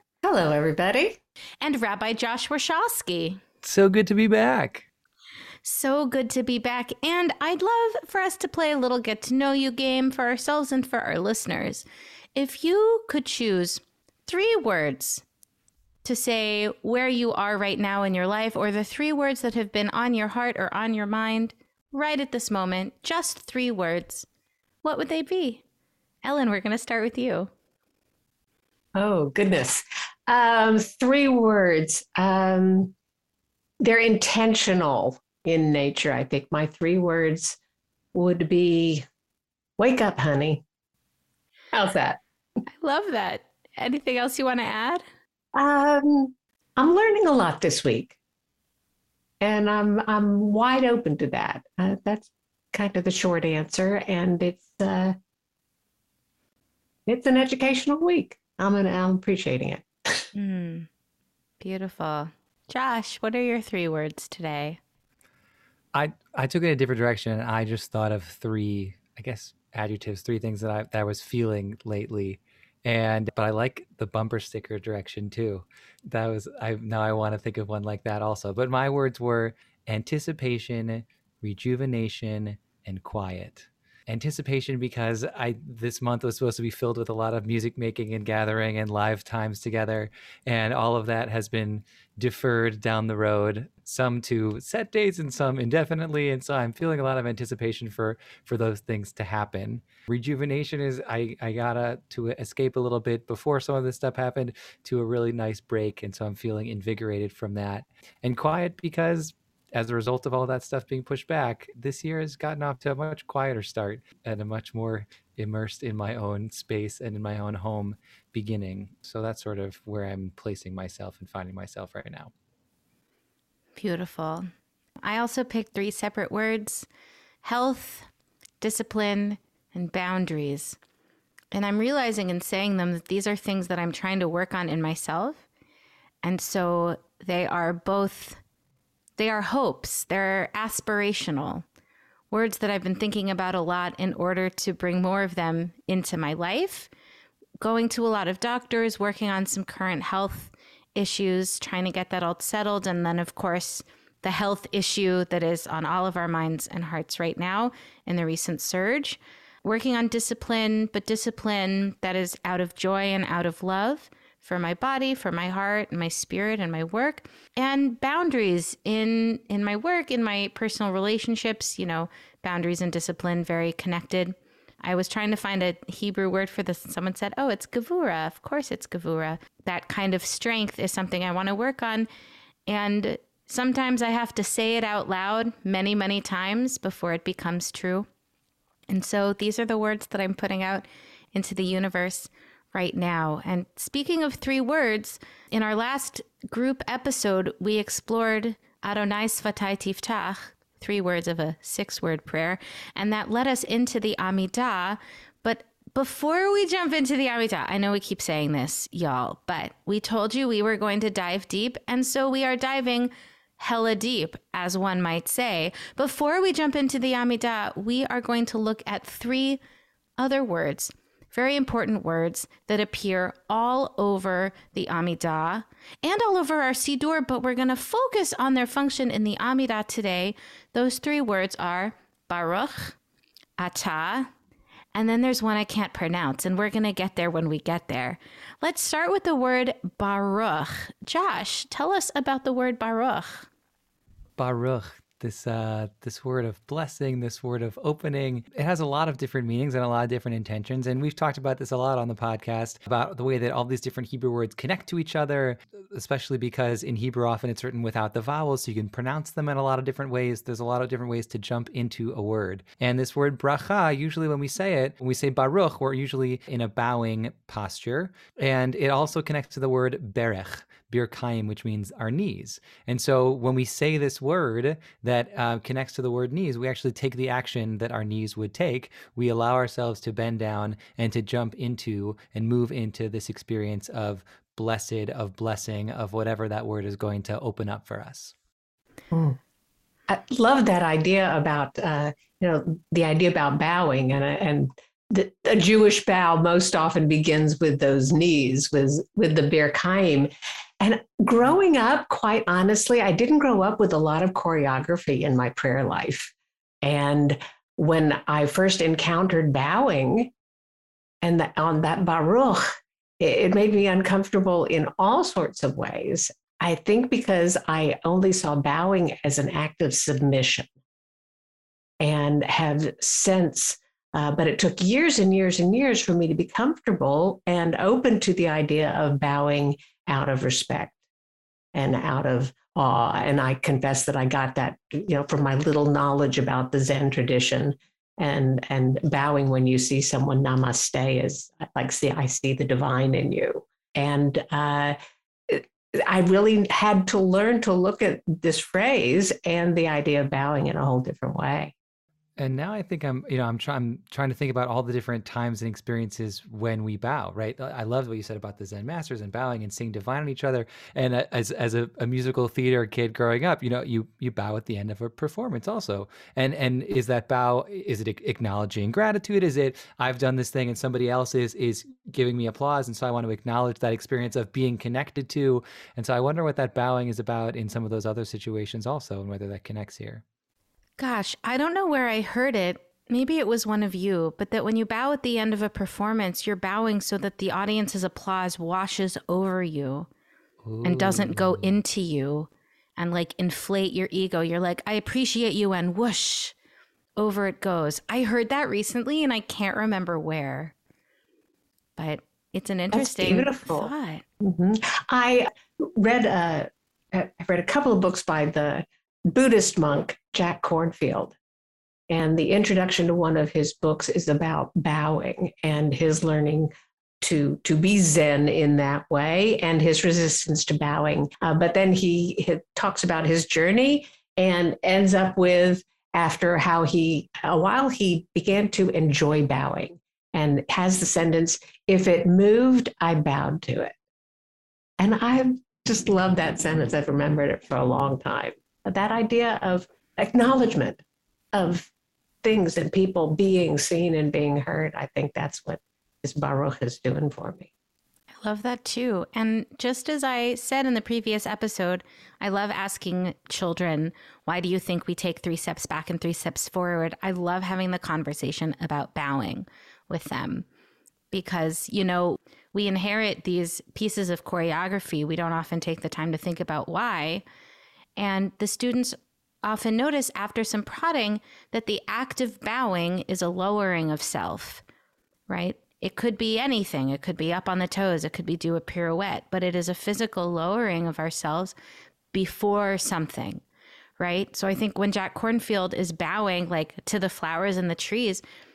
Hello, everybody. and Rabbi Josh Warshawsky. So good to be back. So good to be back. And I'd love for us to play a little get to know you game for ourselves and for our listeners. If you could choose three words to say where you are right now in your life, or the three words that have been on your heart or on your mind right at this moment, just three words, what would they be? Ellen, we're going to start with you. Oh, goodness. Um, three words. Um, they're intentional in nature. I think my three words would be wake up, honey. How's that? I love that. Anything else you want to add? Um, I'm learning a lot this week, and I'm I'm wide open to that. Uh, that's kind of the short answer, and it's uh, it's an educational week. I'm an, I'm appreciating it. Mm, beautiful. Josh, what are your three words today? I I took it a different direction. I just thought of three, I guess, adjectives, three things that I that I was feeling lately. And but I like the bumper sticker direction too. That was I now I want to think of one like that also. But my words were anticipation, rejuvenation, and quiet. Anticipation because I this month was supposed to be filled with a lot of music making and gathering and live times together, and all of that has been deferred down the road, some to set dates and some indefinitely. And so I'm feeling a lot of anticipation for for those things to happen. Rejuvenation is I I gotta to escape a little bit before some of this stuff happened to a really nice break, and so I'm feeling invigorated from that. And quiet because as a result of all that stuff being pushed back, this year has gotten off to a much quieter start and a much more immersed in my own space and in my own home beginning. So that's sort of where I'm placing myself and finding myself right now. Beautiful. I also picked three separate words health, discipline, and boundaries. And I'm realizing in saying them that these are things that I'm trying to work on in myself. And so they are both, they are hopes, they're aspirational words that I've been thinking about a lot in order to bring more of them into my life. Going to a lot of doctors, working on some current health issues, trying to get that all settled. And then, of course, the health issue that is on all of our minds and hearts right now in the recent surge. Working on discipline, but discipline that is out of joy and out of love for my body, for my heart, and my spirit, and my work, and boundaries in in my work, in my personal relationships. You know, boundaries and discipline very connected. I was trying to find a Hebrew word for this, and someone said, "Oh, it's gavura." Of course, it's gavura. That kind of strength is something I want to work on, and sometimes I have to say it out loud many, many times before it becomes true. And so these are the words that I'm putting out into the universe right now. And speaking of three words, in our last group episode, we explored Adonai S'fatai Tiftach, three words of a six word prayer, and that led us into the Amidah. But before we jump into the Amidah, I know we keep saying this, y'all, but we told you we were going to dive deep. And so we are diving hella deep, as one might say. Before we jump into the Amidah, we are going to look at three other words, very important words that appear all over the Amidah and all over our Siddur, but we're going to focus on their function in the Amidah today. Those three words are Baruch, Atah, and then there's one I can't pronounce, and we're going to get there when we get there. Let's start with the word Baruch. Josh, tell us about the word Baruch. Baruch, this uh, this word of blessing, this word of opening, it has a lot of different meanings and a lot of different intentions. And we've talked about this a lot on the podcast about the way that all these different Hebrew words connect to each other, especially because in Hebrew often it's written without the vowels, so you can pronounce them in a lot of different ways. There's a lot of different ways to jump into a word. And this word bracha, usually when we say it, when we say baruch, we're usually in a bowing posture. And it also connects to the word berech. Birkaim, which means our knees. And so when we say this word that uh, connects to the word knees, we actually take the action that our knees would take. We allow ourselves to bend down and to jump into and move into this experience of blessed, of blessing, of whatever that word is going to open up for us. Mm. I love that idea about uh, you know the idea about bowing and and the, a Jewish bow most often begins with those knees, with with the birkaim. And growing up, quite honestly, I didn't grow up with a lot of choreography in my prayer life. And when I first encountered bowing, and the, on that baruch, it, it made me uncomfortable in all sorts of ways. I think because I only saw bowing as an act of submission and have since, uh, but it took years and years and years for me to be comfortable and open to the idea of bowing out of respect and out of awe. And I confess that I got that, you know, from my little knowledge about the Zen tradition and and bowing when you see someone namaste is like see I see the divine in you. And uh, I really had to learn to look at this phrase and the idea of bowing in a whole different way and now I think I'm, you know, I'm trying, I'm trying to think about all the different times and experiences when we bow. Right. I love what you said about the Zen masters and bowing and seeing divine on each other. And as as a, a, musical theater kid growing up, you know, you you bow at the end of a performance also. And and is that bow? Is it acknowledging gratitude? Is it I've done this thing and somebody else is is giving me applause, and so I want to acknowledge that experience of being connected to. And so I wonder what that bowing is about in some of those other situations also, and whether that connects here. Gosh, I don't know where I heard it. Maybe it was one of you, but that when you bow at the end of a performance, you're bowing so that the audience's applause washes over you Ooh. and doesn't go into you and like inflate your ego. You're like, I appreciate you, and whoosh, over it goes. I heard that recently and I can't remember where, but it's an interesting beautiful. thought. Mm-hmm. I read a, I've read a couple of books by the Buddhist monk Jack Kornfield. And the introduction to one of his books is about bowing and his learning to to be zen in that way and his resistance to bowing. Uh, but then he, he, talks about his journey and ends up with after how he a while he began to enjoy bowing and has the sentence if it moved i bowed to it. And i just love that sentence. I've remembered it for a long time that idea of acknowledgement of things and people being seen and being heard. I think that's what this Baruch is doing for me. I love that too. And just as I said in the previous episode, I love asking children, why do you think we take three steps back and three steps forward? I love having the conversation about bowing with them because, you know, we inherit these pieces of choreography. We don't often take the time to think about why. And the students often notice after some prodding that the act of bowing is a lowering of self, right? It could be anything. It could be up on the toes. It could be do a pirouette, but it is a physical lowering of ourselves before something, right? So I think when Jack Kornfield is bowing like to the flowers and the trees,